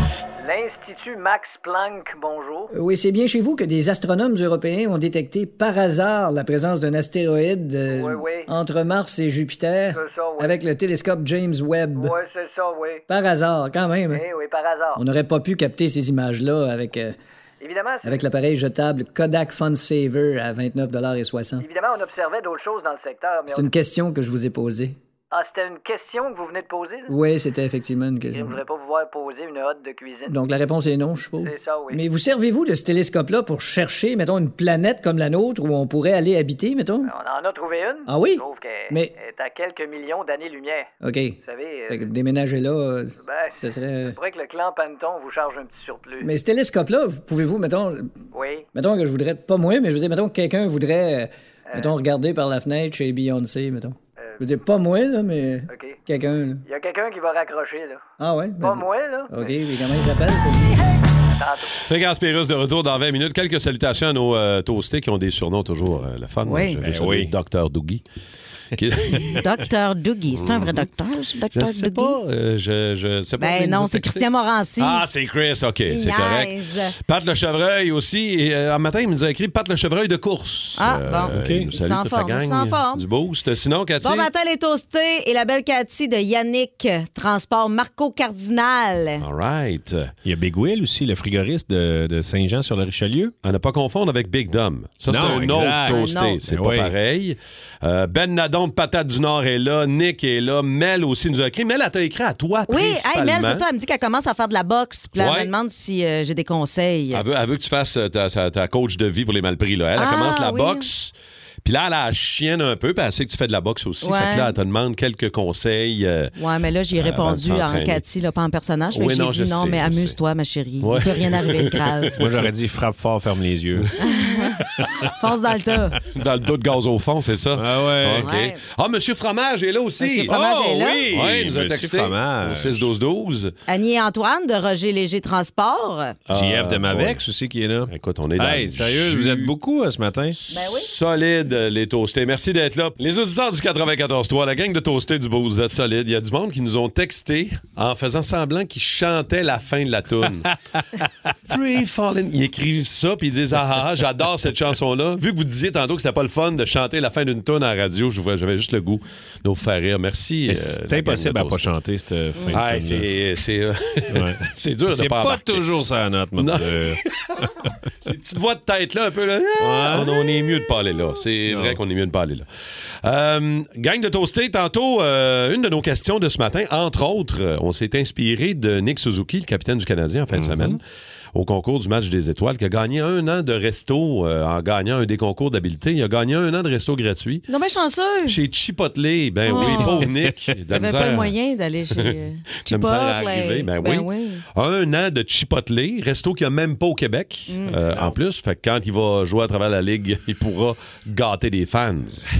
L'Institut Max Planck, bonjour. Oui, c'est bien chez vous que des astronomes européens ont détecté par hasard la présence d'un astéroïde euh, Oui, oui. entre Mars et Jupiter C'est ça, oui. avec le télescope James Webb. Ouais, c'est ça, oui. Par hasard, quand même. hein. Eh oui, par hasard. On n'aurait pas pu capter ces images-là avec, euh, Évidemment, c'est- avec l'appareil jetable Kodak FunSaver à 29,60 évidemment, on observait d'autres choses dans le secteur, mais C'est on- une question que je vous ai posée. Ah, c'était une question que vous venez de poser, là? Oui, c'était effectivement une Je question. voudrais pas vous voir poser une hotte de cuisine. Donc la réponse est non, je suppose. C'est ça, oui. Mais vous servez-vous de ce télescope-là pour chercher, mettons, une planète comme la nôtre où on pourrait aller habiter, mettons? Ben, On en a trouvé une. Ah oui? Je trouve qu'elle Mais- elle est à quelques millions d'années-lumière. OK. Vous savez, euh, Fait que déménager là, euh, ben, ce c'est serait... euh, vrai que le clan Panton vous charge un petit surplus. Mais ce télescope-là, vous- pouvez-vous, mettons, Oui. mettons que je voudrais, pas moi, mais je veux dire, mettons que quelqu'un voudrait, euh, mettons, regarder par la fenêtre chez Beyoncé, mettons. Je veux dire, pas moi, là, mais Euh. OK. quelqu'un, là. Il y a quelqu'un qui va raccrocher, là. Ah ouais? ben- Pas moi, là. OK, mais comment il s'appelle? Regarde Pérus de retour dans 20 minutes. Quelques salutations à nos euh, toastés qui ont des surnoms toujours euh, le fun. Oui. Je veux Ben oui. saluer Dr. Doogie. qui- Docteur Doogie. C'est un vrai docteur, ce Je docteur sais Doogie? pas. euh, je, je sais pas. Ben Il nous non, a c'est texté. Christian Morancy. Ah, c'est Chris, OK, c'est correct. niaise. Pat le chevreuil aussi. Et, euh, un matin, il nous a écrit Pat le chevreuil de course. Ah, bon. OK. OK. Il nous Il salue s'en toute forme, la il gang s'en forme. du boost. Sinon, Cathy, Bon matin les toastés et la belle Cathy de Yannick, transport Marco Cardinal. all right. Il y a Big Will aussi, le frigoriste de, de Saint-Jean-sur-le-Richelieu. À ne pas confondre avec Big Dom. Ça, c'est Non, un exact. autre Un Ah, toasté. autre. C'est Ben pas oui. pareil. Euh, ben Nadon de Patate du Nord est là. Nick est là. Mel aussi nous a écrit. Mel, elle t'a écrit à toi, Oui, hey, principalement. Mel, c'est ça, elle me dit qu'elle commence à faire de la boxe. Puis là, Ouais. Ah, elle me demande si euh, j'ai des conseils. Elle veut, elle veut que tu fasses euh, ta, sa- ta coach de vie pour les malpris. Là. Elle, elle Ah, commence la oui. boxe. Puis là, elle a la chienne un peu, puis elle sait que tu fais de la boxe aussi. Ouais. Fait que là, elle te demande quelques conseils. euh, Ouais, mais là, j'ai Euh, répondu avant de en s'entraîner. Cathy, là, pas en personnage. Fait que Oui, non, j'ai dit je non, sais, mais je amuse-toi, ma chérie. Ouais. Il peut rien arriver de grave. Moi, j'aurais dit frappe fort, ferme les yeux. Fonce dans le tas. dans le dos de gaz au fond, c'est ça? Ah ouais. OK. Ouais. Ah, Monsieur Fromage est là aussi. Monsieur Fromage oh, est là. oui! Ouais, il nous a Monsieur texté. Fromage. 6-12-12. Annie et Antoine de Roger Léger Transport. JF de Ah, Mavex aussi qui est là. Écoute, on est dans Hey, le sérieux, jus. vous êtes beaucoup euh, ce matin. Ben oui. Solide, euh, les toastés. Merci d'être là. Les auditeurs du 94-3, la gang de toastés du beau, vous êtes solides. Il y a du monde qui nous ont texté en faisant semblant qu'ils chantaient la fin de la toune. Free Falling. Ils écrivent ça, puis ils disent Ah, ah, ah, j'adore cette chanson-là. Vu que vous disiez tantôt que c'était pas le fun de chanter la fin d'une toune en radio, je vois- j'avais juste le goût de vous faire rire. Merci. Mais euh, la Ben, C'est impossible gang de à pas toastés. chanter cette fin de Ouais, tune-là. c'est, c'est, euh, Ouais. c'est dur de C'est pas, pas, embarquer. toujours ça euh. note, mon Non. Dieu. Ces petites voix de tête là, un peu là. Ah! On, on est mieux de parler là. C'est vrai qu'on est mieux de parler là. Euh, gang de toasté, tantôt, euh, une de nos questions de ce matin, entre autres, euh, on s'est inspiré de Nick Suzuki, le capitaine du Canadien en Mm-hmm. fin de semaine, au concours du match des étoiles, qui a gagné un an de resto euh, en gagnant un des concours d'habileté. Il a gagné un an de resto gratuit. Non, mais chanceux. Chez Chipotle, ben Oh. oui, pauvre Nick. de la J'avais pas le misère. moyen d'aller chez euh, La misère à Chipotle. arriver, ben oui. oui. Un an de Chipotle, resto qu'il n'y a même pas au Québec, Mm. euh, en plus. Fait que quand il va jouer à travers la Ligue, il pourra gâter des fans.